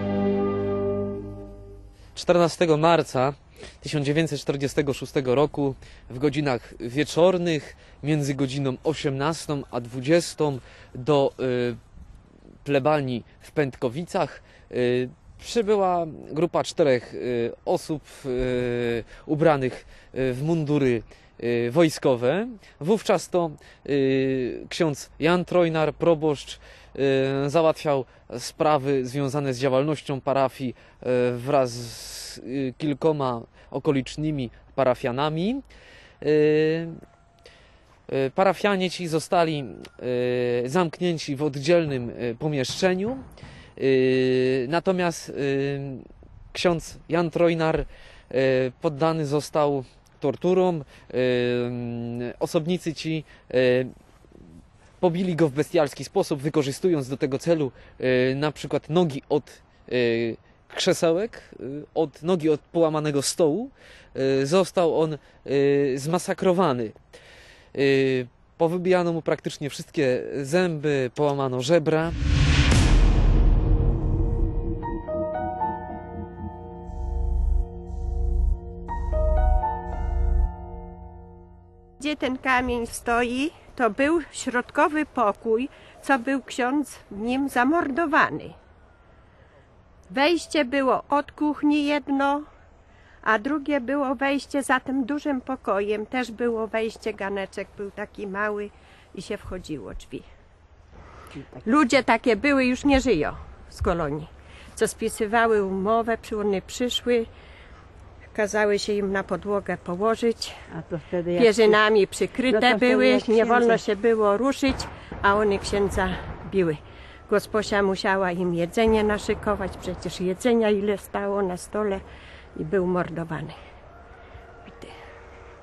14 marca 1946 roku w godzinach wieczornych między godziną 18 a 20 do y, plebanii w Pętkowicach y, przybyła grupa czterech y, osób ubranych w mundury wojskowe. Wówczas to ksiądz Jan Trojnar, proboszcz, załatwiał sprawy związane z działalnością parafii y, wraz z y, kilkoma okolicznymi parafianami. Y, y, Parafianie ci zostali y, zamknięci w oddzielnym y, pomieszczeniu. Y, Natomiast y, ksiądz Jan Trojnar y, poddany został torturom. Y, Osobnicy ci y, pobili go w bestialski sposób, wykorzystując do tego celu y, na przykład nogi od y, krzesełek, y, od nogi od połamanego stołu. Y, Został on y, zmasakrowany. Y, Powybijano mu praktycznie wszystkie zęby, połamano żebra. Gdzie ten kamień stoi, to był środkowy pokój, co był ksiądz w nim zamordowany. Wejście było od kuchni jedno, a drugie było wejście za tym dużym pokojem. Też było wejście, ganeczek był taki mały i się wchodziło drzwi. Ludzie takie były, już nie żyją z kolonii, co spisywały umowę, przy one przyszły, kazały się im na podłogę położyć, A to wtedy jak pierzynami przykryte No były, jak nie wolno się było ruszyć, a one księdza biły. Gosposia musiała im jedzenie naszykować, przecież jedzenia ile stało na stole i był mordowany.